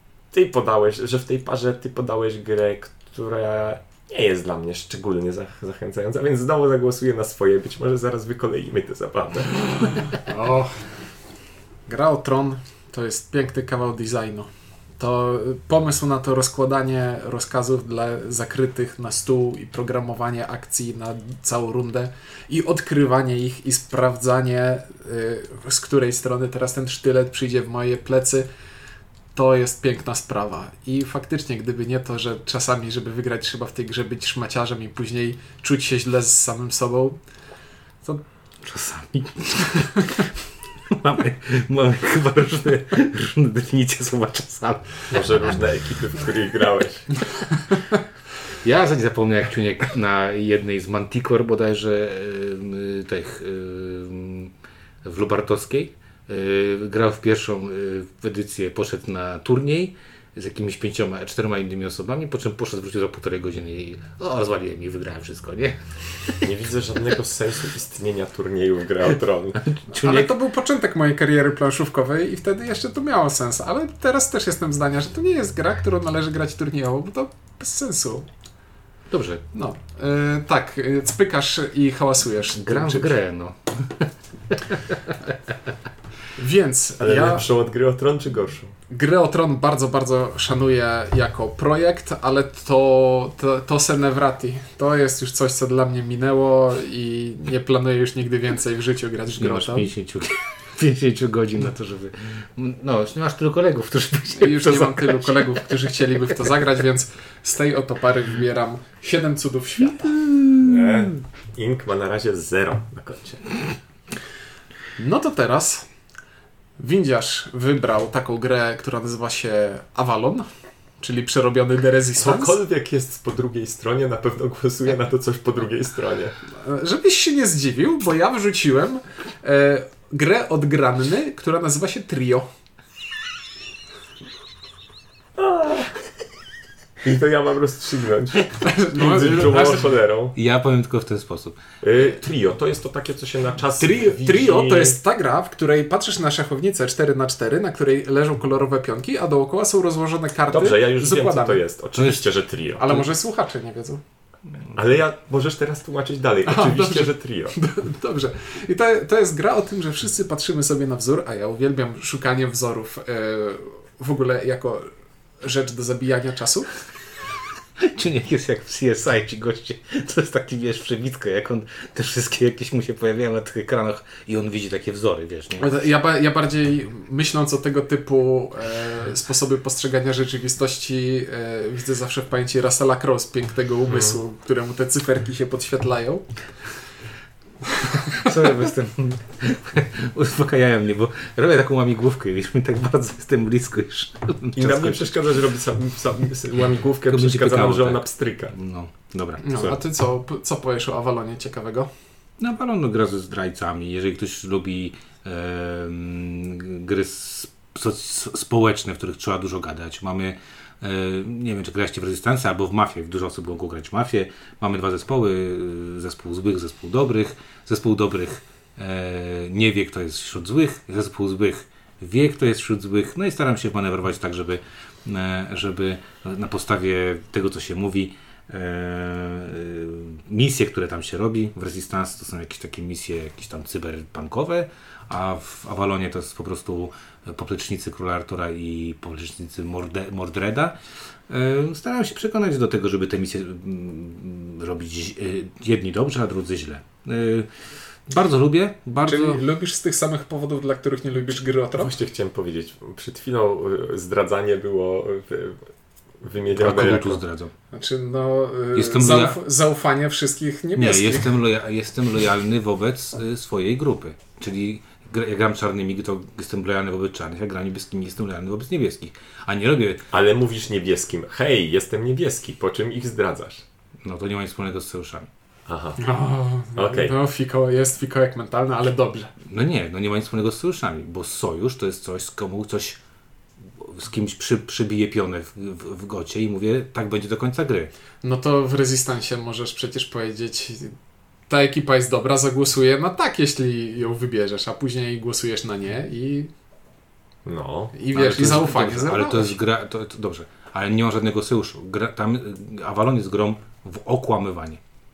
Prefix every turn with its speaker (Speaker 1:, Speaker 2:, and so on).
Speaker 1: ty podałeś, że w tej parze ty podałeś grę, która nie jest dla mnie szczególnie zach- zachęcająca, więc znowu zagłosuję na swoje. Być może zaraz wykoleimy tę zabawę.
Speaker 2: O, gra o tron to jest piękny kawał designu. To y, pomysł na to rozkładanie rozkazów dla zakrytych na stół i programowanie akcji na całą rundę i odkrywanie ich i sprawdzanie y, z której strony teraz ten sztylet przyjdzie w moje plecy. To jest piękna sprawa. I faktycznie, gdyby nie to, że czasami, żeby wygrać, trzeba w tej grze być szmaciarzem i później czuć się źle z samym sobą,
Speaker 3: Czasami. mamy, mamy chyba różne, różne definicje słowa czasami.
Speaker 1: Może różne ekipy, w których grałeś.
Speaker 3: Ja za nie zapomnę jak Ciuniek na jednej z Manticore bodajże em, tych em, w Lubartowskiej em, grał w pierwszą em, w edycję, poszedł na turniej z jakimiś pięcioma, czterema innymi osobami, po czym poszedł, wrócił za półtorej godziny i o, rozwaliłem i wygrałem wszystko, nie?
Speaker 1: Nie widzę żadnego sensu istnienia turniejów Gra o Tron.
Speaker 2: Ale
Speaker 3: Ciuniek,
Speaker 2: to był początek mojej kariery planszówkowej i wtedy jeszcze to miało sens, ale teraz też jestem zdania, że to nie jest gra, którą należy grać turniejowo, bo to bez sensu.
Speaker 3: dobrze,
Speaker 2: No, yy, tak, yy, cpykasz i hałasujesz.
Speaker 3: gram w
Speaker 2: Czymś.
Speaker 3: grę, no.
Speaker 2: Więc
Speaker 1: Ale
Speaker 2: ja
Speaker 1: lepszą od Gry o Tron czy gorszą?
Speaker 2: grę o tron bardzo, bardzo szanuję jako projekt, ale to, to, to Senevrati, to jest już coś, co dla mnie minęło i nie planuję już nigdy więcej w życiu grać w
Speaker 3: Nie
Speaker 2: grę o
Speaker 3: masz
Speaker 2: tron.
Speaker 3: 50, 50 godzin na to, żeby... No, już nie masz tylu kolegów, którzy by się
Speaker 2: Już
Speaker 3: to
Speaker 2: nie mam
Speaker 3: zagrali.
Speaker 2: tylu kolegów, którzy chcieliby w to zagrać, więc z tej oto pary wybieram 7 cudów świata.
Speaker 1: Nie. E, Ink ma na razie zero na koncie.
Speaker 2: No to teraz Windziarz wybrał taką grę, która nazywa się Avalon, czyli przerobiony The Resistance.
Speaker 1: Cokolwiek jest po drugiej stronie, na pewno głosuje na to coś po drugiej stronie.
Speaker 2: E, Żebyś się nie zdziwił, bo ja wyrzuciłem e, grę od Granny, która nazywa się Trio.
Speaker 1: I to ja mam rozstrzygnąć.
Speaker 2: No,
Speaker 1: Między dżumą a cholerą.
Speaker 3: Ja powiem tylko w ten sposób.
Speaker 1: Y, trio to jest to takie, co się na czas.
Speaker 2: Trio,
Speaker 1: widzi-
Speaker 2: trio to jest ta gra, w której patrzysz na szachownicę 4x4, na której leżą kolorowe pionki, a dookoła są rozłożone karty
Speaker 1: Dobrze, ja już
Speaker 2: z
Speaker 1: wiem, co
Speaker 2: układami.
Speaker 1: to jest. Oczywiście, że trio.
Speaker 2: Ale może słuchacze nie wiedzą.
Speaker 1: Ale ja możesz teraz tłumaczyć dalej. Oczywiście,
Speaker 2: dobrze.
Speaker 1: że trio.
Speaker 2: Dobrze. I to, to jest gra o tym, że wszyscy patrzymy sobie na wzór, a ja uwielbiam szukanie wzorów e, w ogóle jako rzecz do zabijania czasu.
Speaker 3: Ciuniek jest jak w CSI, ci goście. To jest taki, wiesz, przebitko, jak on te wszystkie jakieś mu się pojawiają na tych ekranach i on widzi takie wzory, wiesz, nie?
Speaker 2: Ja, ba- ja bardziej myśląc o tego typu e, sposoby postrzegania rzeczywistości, e, widzę zawsze w pamięci Russella Crowe z pięknego umysłu, któremu te cyferki się podświetlają.
Speaker 3: Sorry, bo jestem... Uspokajają mnie, bo robię taką łamigłówkę, wiesz, mi tak bardzo jestem blisko już.
Speaker 1: I na mnie przeszkadza, że robi sam, sam, sam łamigłówkę,
Speaker 3: To będzie
Speaker 1: przeszkadza nam,
Speaker 3: pykało,
Speaker 1: że ona
Speaker 3: tak.
Speaker 1: pstryka.
Speaker 3: No, dobra.
Speaker 2: No,
Speaker 3: Sorry.
Speaker 2: a ty co, p- co powiesz o Avalonie ciekawego?
Speaker 3: Na balonu gra ze zdrajcami. Jeżeli ktoś lubi em, gry s- soc- społeczne, w których trzeba dużo gadać, mamy e, nie wiem, czy graliście w Resistance albo w Mafię. Dużo osób mogło grać w Mafię. Mamy dwa zespoły. e, Zespół złych, zespół dobrych. Zespół dobrych e, nie wie, kto jest wśród złych. Zespół złych wie, kto jest wśród złych. No i staram się manewrować tak, żeby, e, żeby na podstawie tego, co się mówi, e, e, misje, które tam się robi w Resistance, to są jakieś takie misje jakieś tam cyberpunkowe, a w Avalonie to jest po prostu poplecznicy Króla Artura i poplecznicy Morde, Mordreda. E, Starałem się przekonać do tego, żeby te misje mm, robić ź- e, jedni dobrze, a drudzy źle. E, Bardzo lubię, bardzo...
Speaker 2: Czyli lubisz z tych samych powodów, dla których nie lubisz gry o tron?
Speaker 1: Właśnie chciałem powiedzieć, przed chwilą y, zdradzanie było y,
Speaker 3: A
Speaker 1: wymienione
Speaker 3: kogo tu
Speaker 1: jako...
Speaker 3: zdradzą?
Speaker 2: Znaczy, no, y,
Speaker 3: Jestem
Speaker 2: zauf-
Speaker 3: ja-
Speaker 2: zaufanie wszystkich
Speaker 3: Nie,
Speaker 2: niebieskich.
Speaker 3: jestem, loja- jestem lojalny wobec y, swojej grupy. Czyli gra- jak gram czarnymi, to jestem lojalny wobec czarnych, jak gram niebieskimi, jestem lojalny wobec niebieskich. A nie robię,
Speaker 1: Ale mówisz niebieskim. Hej, jestem niebieski, po czym ich zdradzasz.
Speaker 3: no to nie ma nic wspólnego z sojuszami.
Speaker 1: Aha.
Speaker 2: O,
Speaker 1: Okej.
Speaker 2: No, fiko, jest fikołek mentalny, ale dobrze.
Speaker 3: No nie, no nie ma nic wspólnego z sojuszami, bo sojusz to jest coś, z komu coś z kimś przy, przybije pionę w, w, w gocie i mówię, tak będzie do końca gry.
Speaker 2: No to w rezystansie możesz przecież powiedzieć, ta ekipa jest dobra, zagłosuję na tak, jeśli ją wybierzesz, a później głosujesz na nie i,
Speaker 1: No.
Speaker 2: i
Speaker 3: Ale
Speaker 2: wiesz,
Speaker 3: to
Speaker 2: i
Speaker 3: jest-
Speaker 2: zaufanie
Speaker 3: dobrze, Ale to
Speaker 2: zerwałeś.
Speaker 3: jest gra, to, to dobrze, ale nie ma żadnego sojuszu. Gra, tam y, Avalon jest grą w okłamywanie,